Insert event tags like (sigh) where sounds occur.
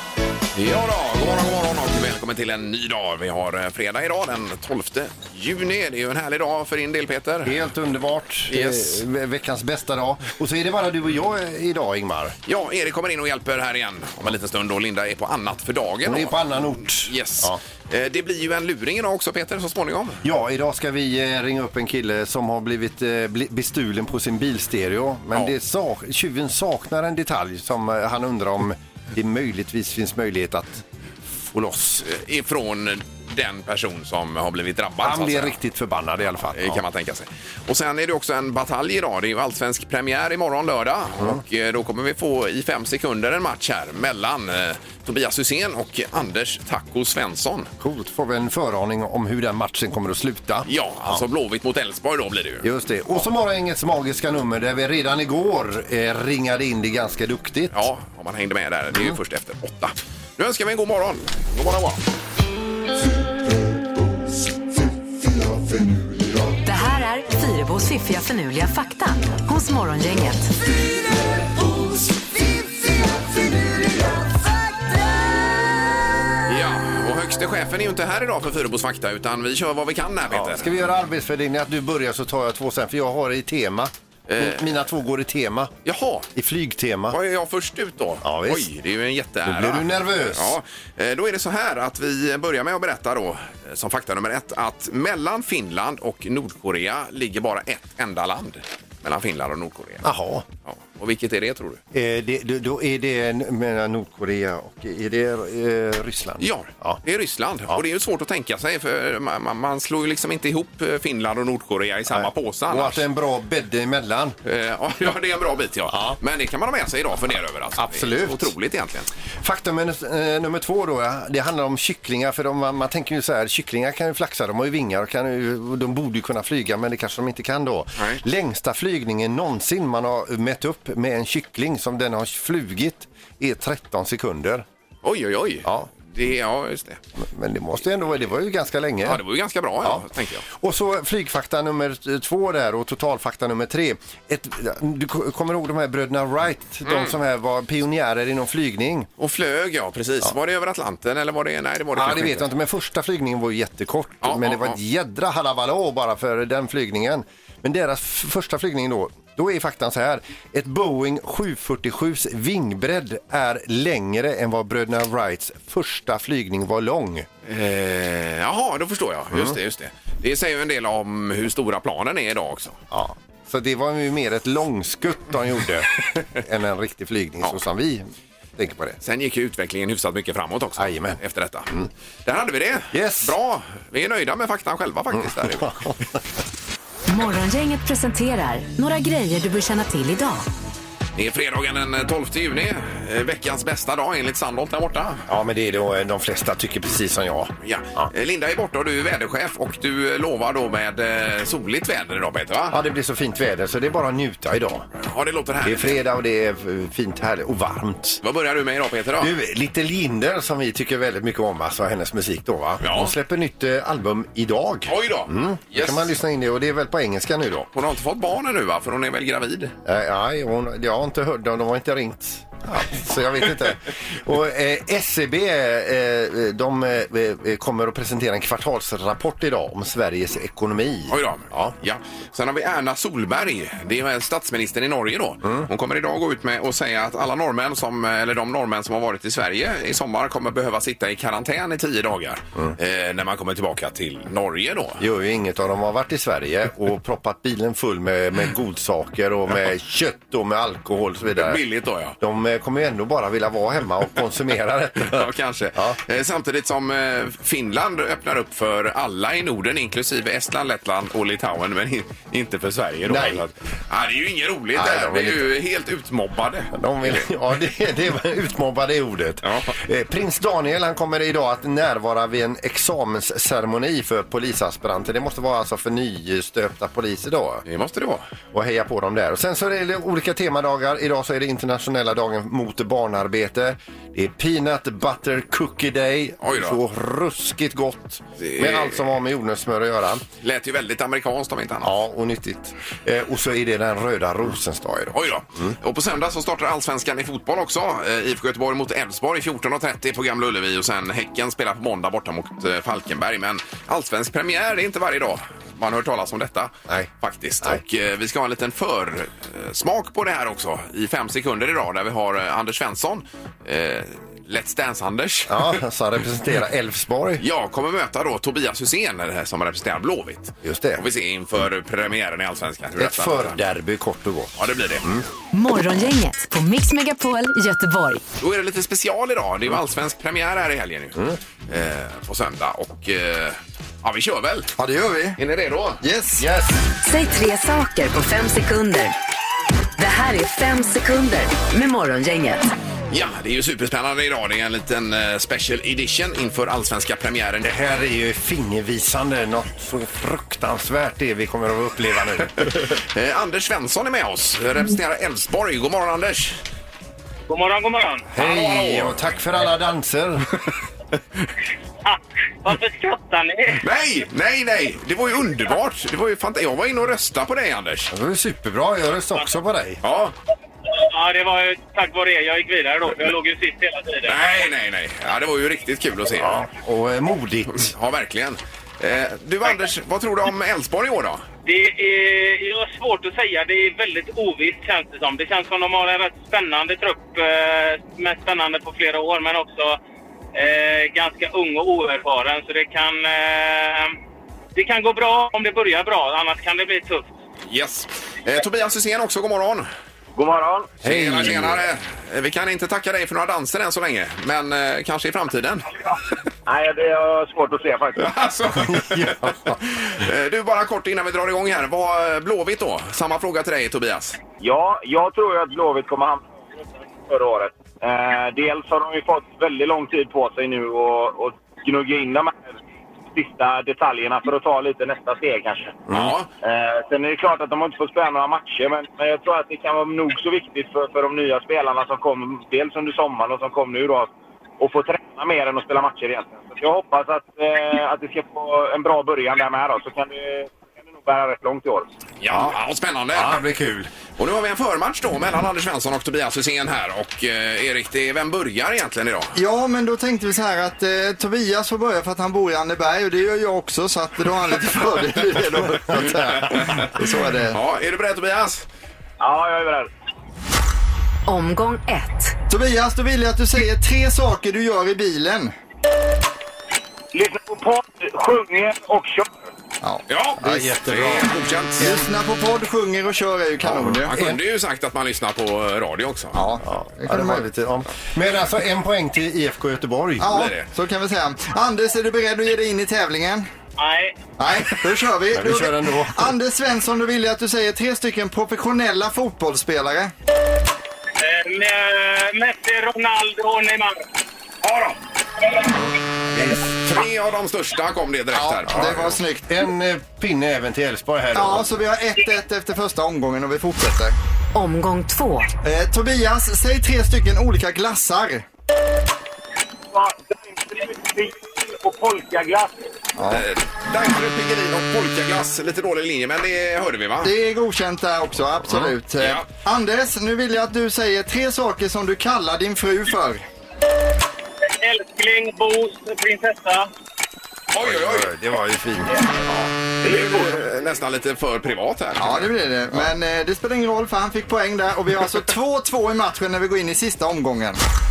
Ja då, god morgon, god morgon och välkommen till en ny dag. Vi har eh, fredag idag den 12 juni. Det är ju en härlig dag för din del Peter. Helt underbart. Det är Yes. ve- Veckans bästa dag. Och så är det bara du och jag eh, idag, Ingmar. Ja, Erik kommer in och hjälper här igen om en liten stund och Linda är på annat för dagen. Hon är då. på annan ort. Yes. Ja. Eh, Det blir ju en luring idag också Peter så småningom. Ja, idag ska vi eh, ringa upp en kille som har blivit eh, bli- bestulen på sin bilstereo. Men Ja. det sak tjuven saknar en detalj som eh, han undrar om det möjligtvis finns möjlighet att få loss. Eh, Ifrån den person som har blivit drabbad. så Han att blir säga. riktigt förbannad i alla fall. Eh, kan man tänka sig. Och sen är det också en batalj idag. Det är ju allsvensk premiär imorgon lördag. Mm. Och eh, då kommer vi få i fem sekunder en match här mellan eh, Tobias Hysén och Anders Taco Svensson. Coolt. Får vi en föraning om hur den matchen kommer att sluta. Ja, alltså Blåvitt mot Elfsborg då blir det ju. Just det. Och så Morgongängets magiska nummer där vi redan igår eh, ringade in det ganska duktigt. Ja, om man hängde med där. Det är Mm. ju först efter åtta. Nu önskar vi en god morgon. God morgon, god morgon. Det här är Fyrabos fiffiga förnuliga fakta hos Morgongänget. Ja, och högste chefen är ju inte här idag för Fyrebos fakta utan vi kör vad vi kan här Peter. Ska vi göra arbetsfördelning att du börjar så tar jag två sen för jag har i tema. Eh. Min- Mina två går i tema. Jaha. I flygtema. Var är jag först ut då? Ja, visst. Oj, det är ju en jätteära. Då blir du nervös. Ja, eh, då är det så här att vi börjar med att berätta då, eh, som fakta nummer ett, att mellan Finland och Nordkorea ligger bara ett enda land. Mellan Finland och Nordkorea. Jaha. Ja. Och vilket är det tror du? Eh, det, då- då är det mellan Nordkorea och är det eh, Ryssland? Ja, ja. det är Ryssland. Och det är ju svårt att tänka sig för man, man- man slår ju liksom inte ihop eh, Finland och Nordkorea i samma påse Och att annars. det är en bra bädd emellan. Eh, Ja, (laughs) ja, det är en bra bit ja. Men det kan man ha med sig idag och fundera över. Alltså. Absolut. Det är otroligt egentligen. Faktum är, eh, nummer två då, ja, det handlar om kycklingar. För de, man, man tänker ju så här, kycklingar kan ju flaxa, de har ju vingar och kan, ju- de borde ju kunna flyga men det kanske de inte kan då. Nej. Längsta flygningen någonsin man har mätt upp med en kyckling som den har flugit är 13 sekunder. Oj, oj, oj. Ja. Det, ja, just det. Men det måste ju ändå vara, det var ju ganska länge. Ja, det var ju ganska bra, ja, tänkte jag. Och så flygfakta nummer två där och totalfakta nummer tre. Ett, du ko- kommer ihåg de här bröderna Wright, de Mm. som här var pionjärer inom flygning. Och flög, ja precis. Var det över Atlanten eller var det... Nej, det var det Ja, kanske det vet jag inte, men första flygningen var ju jättekort. Ja, men det ja, var ja. ett jädra halabalå bara för den flygningen. Men deras f- första flygning då, då är faktan så här. Ett Boeing 747s vingbredd är längre än vad bröderna Wrights första flygning var lång. Eh, jaha, då förstår jag. Just det, just det. Det säger ju en del om hur stora planen är idag också. Ja. Så det var ju mer ett långskutt de (laughs) gjorde än en riktig flygning så som vi tänker på det. Sen gick ju utvecklingen hyfsat mycket framåt också. Jajamän. Efter detta. Mm. Där hade vi det. Yes. Bra. Vi är nöjda med faktan själva faktiskt. (laughs) Där. Morgongänget presenterar några grejer du bör känna till idag. Det är fredagen den 12 juni. Eh, Veckans bästa dag enligt Sandholt där borta. Ja, men det är då eh, de flesta tycker precis som jag. Ja. Eh, Linda är borta och du är väderchef och du eh, lovar då med eh, soligt väder idag Peter va? Ja, det blir så fint väder så det är bara att njuta idag. Ja, det låter Det är härligt. fredag och det är eh, fint härligt och varmt. Vad börjar du med idag Peter då? Du, Little Jinder som vi tycker väldigt mycket om, alltså hennes musik då va? Ja. Hon släpper nytt eh, album idag. Oj då! Då Yes. Mm, kan man lyssna in det och det är väl på engelska nu då? Hon har inte fått barn ännu va? För hon är väl gravid? Nej, nej, hon, jag har inte hört dem. De har inte ringt. Så jag (laughs) vet inte. Och eh, SCB eh, de eh, kommer att presentera en kvartalsrapport idag om Sveriges ekonomi. Oj då. Ja. Ja. Sen har vi Erna Solberg, det är statsministern i Norge då. Mm. Hon kommer idag gå ut med och säga att alla norrmän som, eller de norrmän som har varit i Sverige i sommar kommer behöva sitta i karantän i tio dagar Mm. eh, när man kommer tillbaka till Norge då. Gör ju inget av dem har varit i Sverige och proppat bilen full med, med godsaker och med kött och med alkohol och så vidare. Billigt då ja. De eh, kommer ju ändå bara vilja vara hemma och konsumera (laughs) Ja, detta. kanske. Ja. Eh, Samtidigt som eh, Finland öppnar upp för alla i Norden, inklusive Estland, Lettland och Litauen, men in, inte för Sverige. Då. Nej. Så att- Ja, det är ju inget roligt. Nej, det här de är blir ju helt utmobbade. De vill, ja, det, det var utmobbade i ordet. Ja. Eh, Prins Daniel han kommer idag att närvara vid en examensceremoni för polisaspiranter. Det måste vara alltså för nystöpta poliser då. Det måste det vara. Och heja på dem där. Och sen så är det olika temadagar. Idag så är det internationella dagen dagen mot barnarbete. Det är peanut butter cookie day. Oj då. Så ruskigt gott Det- med allt som har med jordnötssmör att göra. Lät ju väldigt amerikanskt om inte annat. Ja, och nyttigt. Eh, och så är det den röda rosens dag idag. Oj då. Och på söndag så startar Allsvenskan i fotboll också. Eh, IFK Göteborg mot Elfsborg 14.30 på Gamla Ullevi och sen Häcken spelar på måndag borta mot eh, Falkenberg. Men allsvensk premiär, det är inte varje dag man hör talas om detta. Nej. Faktiskt. Nej. Och eh, vi ska ha en liten försmak på det här också i fem sekunder idag där vi har eh, Anders Svensson, eh, Let's Dance-Anders. Ja, så han representerar (laughs) Elfsborg. Jag kommer möta då Tobias Hysén eh, som representerar Blåvitt. Just det. Och vi ser inför premiären i Allsvenskan. hur Ett Mm. detta- förderby kort och gott. Ja, det blir det. Morgongänget på Mix Megapol Göteborg. Då är det lite special idag. Det är ju allsvensk premiär här i helgen nu. Eh, på söndag. Och eh, ja, vi kör väl. Ja, det gör vi. Är ni redo? Yes. Yes! Säg tre saker på fem sekunder. Det här är fem sekunder med Morgongänget. Ja, det är ju superspännande idag. Det är en liten eh, special edition inför allsvenska premiären. Det här är ju fingervisande. Något så fruktansvärt det vi kommer att uppleva (laughs) nu. Eh, Anders Svensson är med oss. Representerar Elfsborg. God morgon Anders! God morgon, god morgon. Hej och tack för alla danser. Ah, varför skrattar ni? Nej, nej, nej! Det var ju underbart. Det var ju fant- Jag var inne och röstade på dig Anders. Det var ju superbra. Jag röstade också på dig. Ja, Ja, det var ju tack vare er jag gick vidare då. för Jag låg ju sist hela tiden. nej, nej, nej. Ja, det var ju riktigt kul att se. Och eh, modigt. Ja, verkligen. Eh, du Anders, vad tror du om Elfsborg i år då? Det är det är svårt att säga. Det är väldigt ovisst känns det som. Det känns som de har en rätt spännande trupp. Eh, mest spännande på flera år, men också eh, ganska ung och oerfaren. Så det kan, eh, det kan gå bra om det börjar bra. Annars kan det bli tufft. Yes. Eh, Tobias Hysén också, god morgon. God morgon. Tjena, tjenare. Eh, Vi kan inte tacka dig för några danser än så länge, men eh, kanske i framtiden. Nej, det är svårt att se faktiskt. (laughs) alltså. (laughs) Eh, du, bara kort innan vi drar igång här. Vad eh, Blåvitt då? Samma fråga till dig Tobias. Ja, jag tror ju att Blåvitt kommer hamna förra året. Eh, dels har de ju fått väldigt lång tid på sig nu och, och gnugga in de här sista detaljerna för att ta lite nästa steg kanske. Ja. Eh, sen är det klart att de har inte fått spela några matcher, men, men jag tror att det kan vara nog så viktigt för, för de nya spelarna som kom dels under sommaren och som kom nu då, att få träna mer än att spela matcher egentligen. Så jag hoppas att, eh, att det ska få en bra början där med då, så kan det, kan det nog bära rätt långt i år. Ja, ja spännande. Ja, det blir kul. Och nu har vi en förmatch då mellan Anders Svensson och Tobias Hysén här. Och eh, Erik, det är, vem börjar egentligen idag? Ja, men då tänkte vi så här att eh, Tobias får börja för att han bor i Anneberg och det gör jag också så att då har han lite fördel i det då. Så att säga. Så är det. Ja, är du beredd Tobias? Ja, jag är beredd. Omgång ett. Tobias, då vill jag att du säger tre saker du gör i bilen. Lyssna på podd, sjunger och kör. Ja. Ja, Ja, jättebra. Det är godkänt. Lyssna på podd, sjunger och kör är ju kanon ju. Han kunde ju sagt att man lyssnar på eh, radio också. Ja, det Ja, det kan var man lite, ja. Men alltså en poäng till IFK Göteborg. Ja, blir det. så kan vi säga. Anders, är du beredd att ge dig in i tävlingen? Nej, Nej, då kör vi. Men vi kör ändå. Anders Svensson, då vill jag att du säger tre stycken professionella fotbollsspelare. eh, med- Messi, Ronaldo och Neymar. Ja då. Tre av de största kom det direkt här. Ja, det var snyggt. En eh, pinne även till Elfsborg här då. Ja, så vi har 1-1 efter första omgången och vi fortsätter. Omgång två. Eh, Tobias, säg tre stycken olika glassar. Ja, Daimler, och polkaglass. Eh, Dankare, Piggelin och polkaglass. Lite dålig linje, men det hörde vi va? Det är godkänt där också, absolut. Mm. Eh, Ja. Anders, nu vill jag att du säger tre saker som du kallar din fru för. Älskling, Bos, prinsessa. Oj, oj, oj. Det var ju fint. Det är ju, eh, nästan lite för privat här. Ja, det blir det. Men eh, det spelar ingen roll för han fick poäng där och vi har alltså 2-2 i matchen när vi går in i sista omgången.